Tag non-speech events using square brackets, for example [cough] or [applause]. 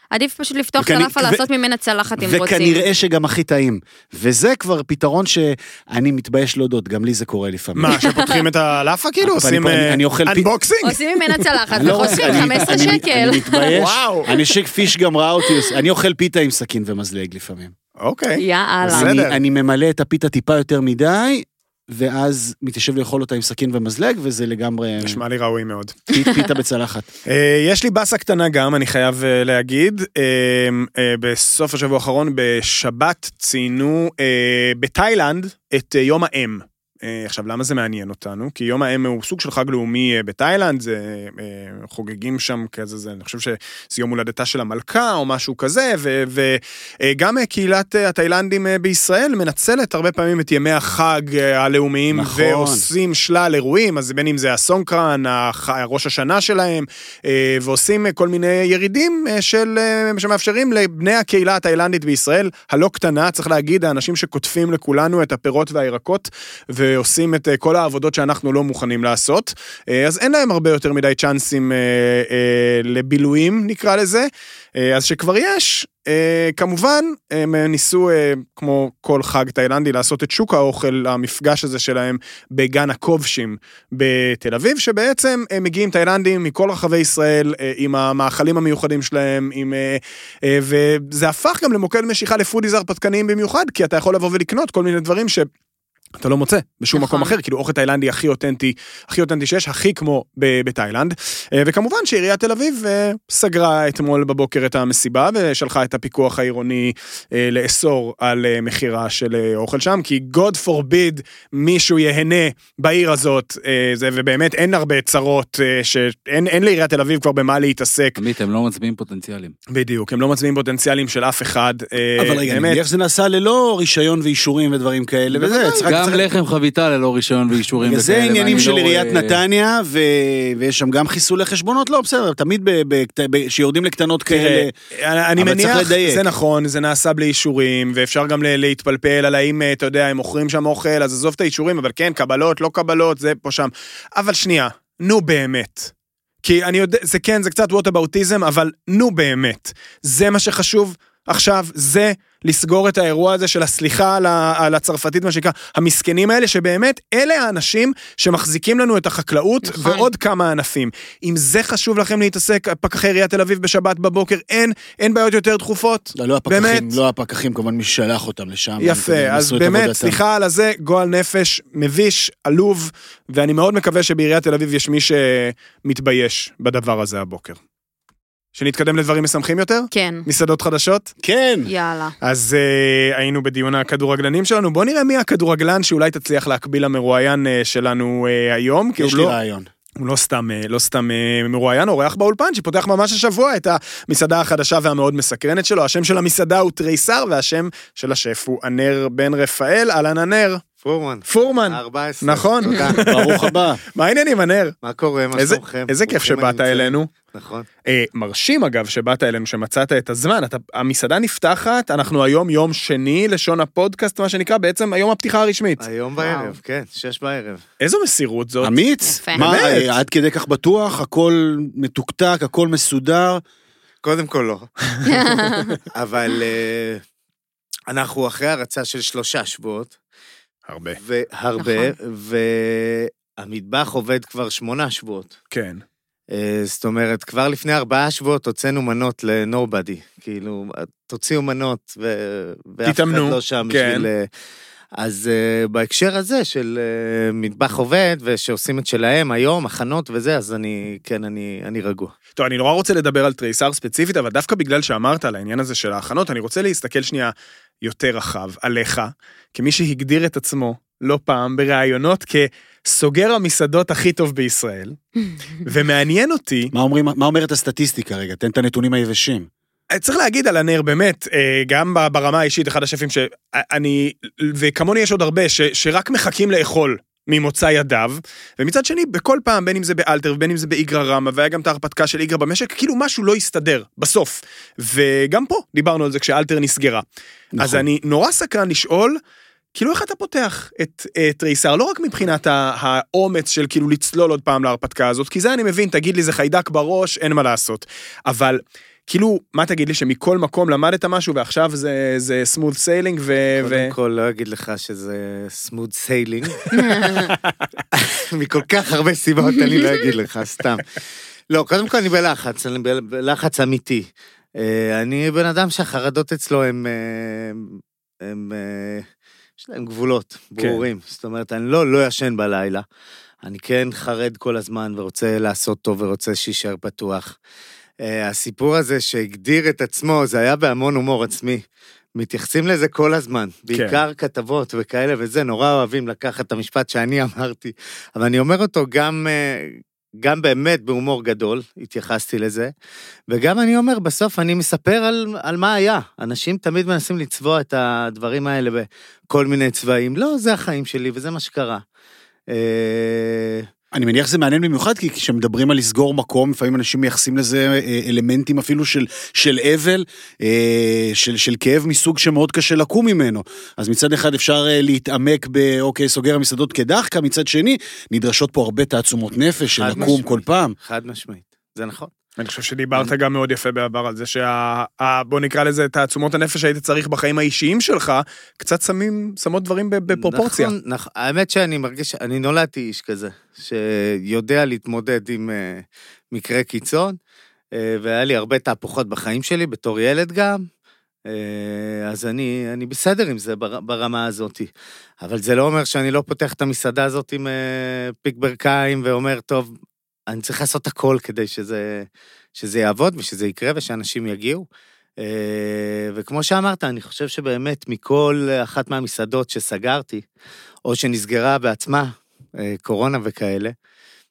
עדיף פשוט לפתוח וכנ- צלפה, ו- לעשות ממנה צלחת אם רוצים. וכנראה שגם הכי טעים. וזה כבר פתרון שאני מתבייש להודות, גם לי זה קורה לפעמים. מה, שפותחים את הלאפה כאילו? [laughs] אני עושים פה, אני- אה, אני אוכל פי- אנבוקסינג? [laughs] עושים ממנה צלחת אני לא וחוסכים רוצה- אני- 15 אני- שקל. אני מתבייש. וואו. אני שכפיש גם ראה אותי, עושה- אני אוכל פיתה עם סכין ומזלג לפעמים. [laughs] אוקיי. יאללה. בסדר. אני- אני ממלא את הפיתה טיפה יותר מדי. ואז מתיישב לאכול אותה עם סכין ומזלג, וזה לגמרי נשמע לי ראוי מאוד. פי- פיתה בצלחת. אה, יש לי באסה קטנה גם, אני חייב אה, להגיד. אה, אה, בסוף השבוע האחרון, בשבת, ציינו אה, בתאילנד את אה, יום האם. אה, עכשיו, למה זה מעניין אותנו? כי יום האם הוא סוג של חג לאומי אה, בתאילנד, זה אה, חוגגים שם כזה, זה, אני חושב שזה יום הולדתה של המלכה או משהו כזה, וגם קהילת אה, התאילנדים אה, בישראל מנצלת הרבה פעמים את ימי החג אה, הלאומיים, נכון. ועושים שלל אירועים, אז בין אם זה הסונקרן, הח- ראש השנה שלהם, אה, ועושים אה, כל מיני ירידים אה, של, אה, שמאפשרים לבני הקהילה התאילנדית בישראל, הלא קטנה, צריך להגיד, האנשים שקוטפים לכולנו את הפירות והירקות, ועושים את אה, כל העבודות שאנחנו לא מוכנים לעשות. אה, אז אין להם הרבה יותר מדי צ'אנסים אה, אה, לבילויים, נקרא לזה. אה, אז שכבר יש, אה, כמובן, הם אה, ניסו, אה, כמו כל חג תאילנדי, לעשות את שוק האוכל, המפגש הזה שלהם בגן הכובשים בתל אביב, שבעצם אה, מגיעים תאילנדים מכל רחבי ישראל אה, עם המאכלים המיוחדים שלהם, עם, אה, אה, וזה הפך גם למוקד משיכה לפודיז הרפתקניים במיוחד, כי אתה יכול לבוא ולקנות כל מיני דברים ש... אתה לא מוצא בשום נכון. מקום אחר, כאילו אוכל תאילנדי הכי אותנטי, הכי אותנטי שיש, הכי כמו ב- בתאילנד. אה, וכמובן שעיריית תל אביב אה, סגרה אתמול בבוקר את המסיבה ושלחה את הפיקוח העירוני אה, לאסור על אה, מכירה של אה, אוכל שם, כי God forbid מישהו ייהנה בעיר הזאת, אה, זה, ובאמת אין הרבה צרות, אה, שאין אין לעיריית תל אביב כבר במה להתעסק. עמית, הם לא מצביעים פוטנציאליים. בדיוק, הם לא מצביעים פוטנציאלים של אף אחד. אה, אבל רגע, אני באמת. מניח שזה נעשה ללא רישיון ואישורים ודברים כאלה, וזה, צריך- גם צריך- לחם חביתה ללא רישיון ואישורים. בגלל זה וכאלה, עניינים ואני של לא עיריית אה, רואה- נתניה, ו- ויש שם גם חיסולי חשבונות, לא, בסדר, תמיד כשיורדים לקטנות כאלה. תראה, אני אבל צריך מניח, לדייק. זה נכון, זה נעשה בלי אישורים, ואפשר גם ל- להתפלפל על האם, אה, אתה יודע, הם מוכרים שם אוכל, אז עזוב את האישורים, אבל כן, קבלות, לא קבלות, זה פה שם. אבל שנייה, נו באמת. כי אני יודע, זה כן, זה קצת ווטאבאוטיזם, אבל נו באמת. זה מה שחשוב עכשיו, זה לסגור את האירוע הזה של הסליחה על, ה, על הצרפתית, מה שנקרא, המסכנים האלה, שבאמת, אלה האנשים שמחזיקים לנו את החקלאות נכון. ועוד כמה ענפים. אם זה חשוב לכם להתעסק, פקחי עיריית תל אביב בשבת בבוקר, אין, אין בעיות יותר דחופות. לא, לא באמת. הפקחים, לא הפקחים, כמובן מי ששלח אותם לשם. יפה, הם אז עשו את באמת, עבודתם. סליחה על הזה, גועל נפש, מביש, עלוב, ואני מאוד מקווה שבעיריית תל אביב יש מי שמתבייש בדבר הזה הבוקר. שנתקדם לדברים משמחים יותר? כן, מסעדות חדשות? כן. יאללה. אז uh, היינו בדיון הכדורגלנים שלנו, בוא נראה מי הכדורגלן שאולי תצליח להקביל למרואיין uh, שלנו uh, היום, כי הוא יש לי לא, רעיון. הוא לא סתם, uh, לא סתם uh, מרואיין, אורח באולפן שפותח ממש השבוע את המסעדה החדשה והמאוד מסקרנת שלו, השם של המסעדה הוא תריסר והשם של השף הוא ענר בן רפאל, אהלן ענר, פורמן. פורמן, 14. נכון. תודה. [laughs] ברוך הבא. מה העניינים ענר? מה קורה? מה איזה- שלומכם? איזה כיף ברוכים שבאת הנמצאים. אלינו. נכון. אה, מרשים אגב שבאת אלינו, שמצאת את הזמן, אתה, המסעדה נפתחת, אנחנו היום יום שני, לשון הפודקאסט, מה שנקרא, בעצם היום הפתיחה הרשמית. אה. היום וואו. בערב, כן, שש בערב. איזו מסירות זאת. אמיץ? יפה. מה, באמת. אה, עד כדי כך בטוח, הכל מתוקתק, הכל מסודר. קודם כל לא. אבל אה, אנחנו אחרי הרצה של שלושה שבועות, הרבה. והרבה, והמטבח עובד כבר שמונה שבועות. כן. אה, זאת אומרת, כבר לפני ארבעה שבועות הוצאנו מנות לנובדי. כאילו, תוציאו מנות, ו... ואף אחד תתאמנו, לא שם כן. בשביל... אה, אז uh, בהקשר הזה של uh, מטבח עובד, ושעושים את שלהם היום, הכנות וזה, אז אני, כן, אני, אני רגוע. טוב, אני נורא רוצה לדבר על תריסר ספציפית, אבל דווקא בגלל שאמרת על העניין הזה של ההכנות, אני רוצה להסתכל שנייה יותר רחב עליך, כמי שהגדיר את עצמו לא פעם בראיונות כסוגר המסעדות הכי טוב [laughs] בישראל, ומעניין אותי, מה אומרים- מה אומרת הסטטיסטיקה רגע? תן את הנתונים היבשים. צריך להגיד על הנר באמת, אה, גם ב- ברמה האישית, אחד השפים שאני, וכמוני יש עוד הרבה, ש, שרק מחכים לאכול. ממוצא ידיו, ומצד שני, בכל פעם, בין אם זה באלתר ובין אם זה באיגרא רמא, והיה גם את ההרפתקה של איגרא במשק, כאילו משהו לא הסתדר, בסוף. וגם פה דיברנו על זה כשאלתר נסגרה. נכון. אז אני נורא סקרן לשאול, כאילו איך אתה פותח את אה, תריסר, לא רק מבחינת ה- האומץ של כאילו לצלול עוד פעם להרפתקה הזאת, כי זה אני מבין, תגיד לי זה חיידק בראש, אין מה לעשות. אבל כאילו, מה תגיד לי, שמכל מקום למדת משהו ועכשיו זה, זה סמוד סיילינג ו... ו... קודם כל לא אגיד לך שזה סמוד סיילינג. [laughs] מכל כך הרבה סיבות אני לא אגיד לך, סתם. לא, קודם כל אני בלחץ, אני בל- בלחץ אמיתי. אה, אני בן אדם שהחרדות אצלו הם... אה, הם... אה, יש להם גבולות ברורים. זאת אומרת, אני לא לא ישן בלילה. אני כן חרד כל הזמן ורוצה לעשות טוב ורוצה שיישאר פתוח. אה, הסיפור הזה שהגדיר את עצמו, זה היה בהמון הומור עצמי. מתייחסים לזה כל הזמן, בעיקר כן. כתבות וכאלה וזה, נורא אוהבים לקחת את המשפט שאני אמרתי, אבל אני אומר אותו גם, אה, גם באמת בהומור גדול, התייחסתי לזה, וגם אני אומר, בסוף אני מספר על, על מה היה. אנשים תמיד מנסים לצבוע את הדברים האלה בכל מיני צבעים. לא, זה החיים שלי וזה מה שקרה. אה, אני מניח שזה מעניין במיוחד, כי כשמדברים על לסגור מקום, לפעמים אנשים מייחסים לזה אה, אלמנטים אפילו של, של אבל, אה, של, של כאב מסוג שמאוד קשה לקום ממנו. אז מצד אחד אפשר אה, להתעמק ב, אוקיי, סוגר המסעדות כדחקה, מצד שני, נדרשות פה הרבה תעצומות נפש של חד לקום משמעית. כל פעם. חד משמעית, זה נכון. אני חושב שדיברת גם מאוד יפה בעבר על זה שה... ה- בוא נקרא לזה תעצומות הנפש שהיית צריך בחיים האישיים שלך, קצת שמים, שמות דברים ב- בפרופורציה. נכון, נכון. האמת שאני מרגיש, אני נולדתי איש כזה, שיודע להתמודד עם אה, מקרה קיצון, אה, והיה לי הרבה תהפוכות בחיים שלי, בתור ילד גם, אה, אז אני, אני בסדר עם זה בר, ברמה הזאת. אבל זה לא אומר שאני לא פותח את המסעדה הזאת עם אה, פיק ברכיים ואומר, טוב, אני צריך לעשות הכל כדי שזה, שזה יעבוד ושזה יקרה ושאנשים יגיעו. אה, וכמו שאמרת, אני חושב שבאמת מכל אחת מהמסעדות שסגרתי, או שנסגרה בעצמה, אה, קורונה וכאלה,